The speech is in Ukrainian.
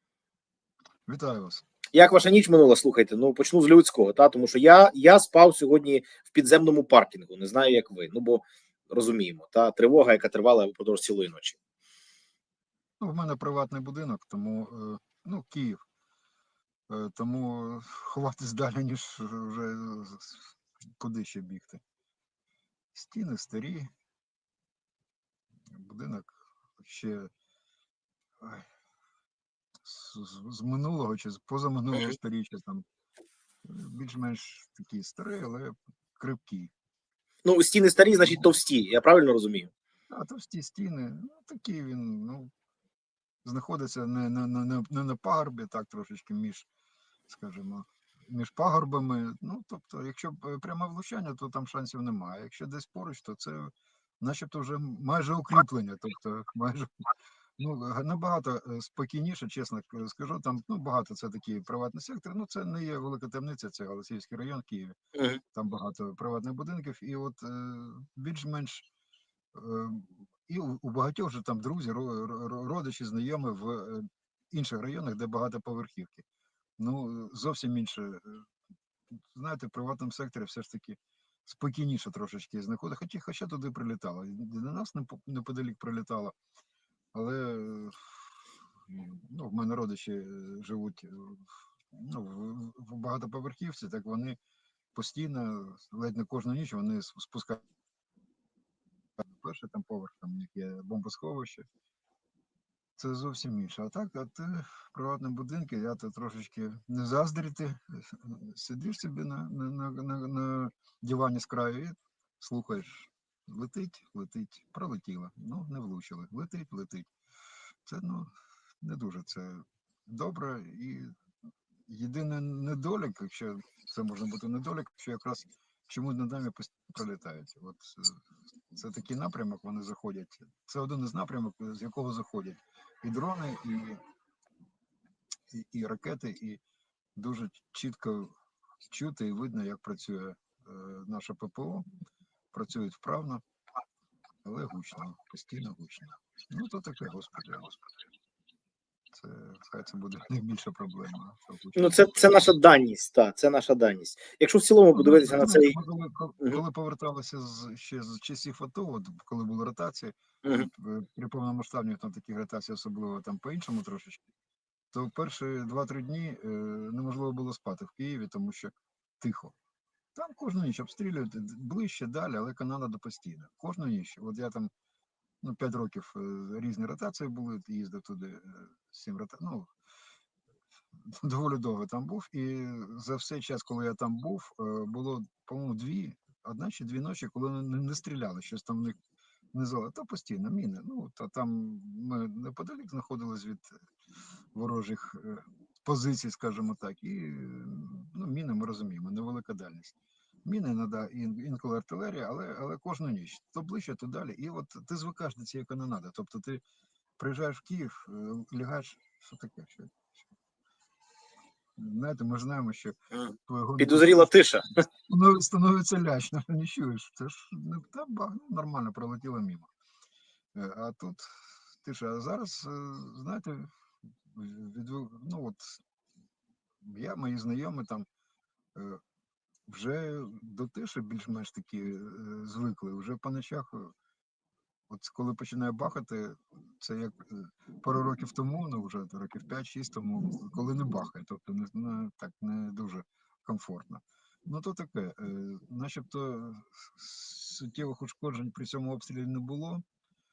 Вітаю вас. Як ваша ніч минула? Слухайте, ну почну з людського, та тому що я, я спав сьогодні в підземному паркінгу. Не знаю, як ви. Ну бо розуміємо, та тривога, яка тривала впродовж цілої ночі. Ну, в мене приватний будинок, тому е, ну, Київ. Е, Тому ховатись далі, ніж вже куди ще бігти. Стіни старі. Будинок ще з, з- минулого чи з позаминулого сторіччя там е, більш-менш такі старі, але крепкі. Ну стіни старі, значить товсті. Я правильно розумію? А товсті стіни, ну такий він, ну, знаходиться не, не, не, не, не на пагорбі, так трошечки між, скажімо, між пагорбами. Ну, тобто, якщо е, пряме влучання, то там шансів немає. Якщо десь поруч, то це начебто вже майже укріплення. Тобто, майже ну, набагато е, спокійніше, чесно скажу. Там ну, багато це такі приватні сектори. Ну, це не є велика темниця, це Голосіївський район в Києві там багато приватних будинків, і от е, більш-менш е, і у, багатьох же там друзі, ро- ро- ро- родичі, знайомі в інших районах, де багатоповерхівки. Ну, е, зовсім інше. Знаєте, в приватному секторі все ж таки спокійніше трошечки знаходить, хоча, хоча туди прилітало. До нас неподалік прилітало. Але е, ну, в мене родичі е, живуть е, ну, в, багатоповерхівці, так вони постійно, ледь не кожну ніч вони спускають перший там поверх, там у є бомбосховище. Це зовсім інше. А так, а ти в приватному будинку, я то трошечки не заздріти. Сидиш собі на, на, на, на, на дивані з краю і слухаєш. Летить, летить, пролетіло. Ну, не влучили. Летить, летить. Це ну не дуже це добре. І єдиний недолік, якщо це може бути недолік, що якраз чому над нами пролітають. От е, це такий напрямок, вони заходять. Це один із напрямок, з якого заходять і дрони, і, і, і ракети, і дуже чітко чути і видно, як працює е, наша ППО. Працюють вправно, але гучно, постійно гучно. Ну, то таке, господи, господи. Це хай це буде найбільша проблема. Ну це, це наша даність. Та це наша даність. Якщо в цілому Ну, подивитися на знаєте, цей коли, коли- поверталися з ще з часів АТО, от коли були ротації, Мгм. е, при повномасштабній там такі ротації, особливо там по-іншому трошечки, то перші 2-3 дні е, неможливо було спати в Києві, тому що тихо. Там кожну ніч обстрілюють ближче, далі, але Канада постійно. Кожну ніч. От я там ну, 5 років е, різні ротації були, їздив туди е, 7 ротацій. Ну, доволі довго там був. І за все час, коли я там був, е, було, по-моєму, дві, одна чи дві ночі, коли не, не стріляли, щось там в них не зало. Та постійно міни. Ну, та там ми неподалік знаходились від ворожих е, позицій, скажімо так. І ну, міни ми розуміємо, невелика дальність. Міни іноді, ін- інколи артилерія, але, але кожну ніч. То ближче, то далі. І от ти звикаєш до цієї канонади. Тобто ти приїжджаєш в Київ, е, лягаєш, що таке? Що? Знаєте, ми знаємо, що підозріла тиша. Ну, становиться лячно, не чуєш. Це ж не та ну, нормально пролетіло мимо. Е, А тут тиша. А зараз, е, знаєте, від, ну от я, мої знайомі там е, вже до тиші більш-менш такі е, звикли. Вже по ночах, е, от коли починає бахати, це як пару років тому, ну вже років 5-6 тому, коли не бахає, тобто не, не так не дуже комфортно. Ну то таке, начебто суттєвих ушкоджень при цьому обстрілі не було.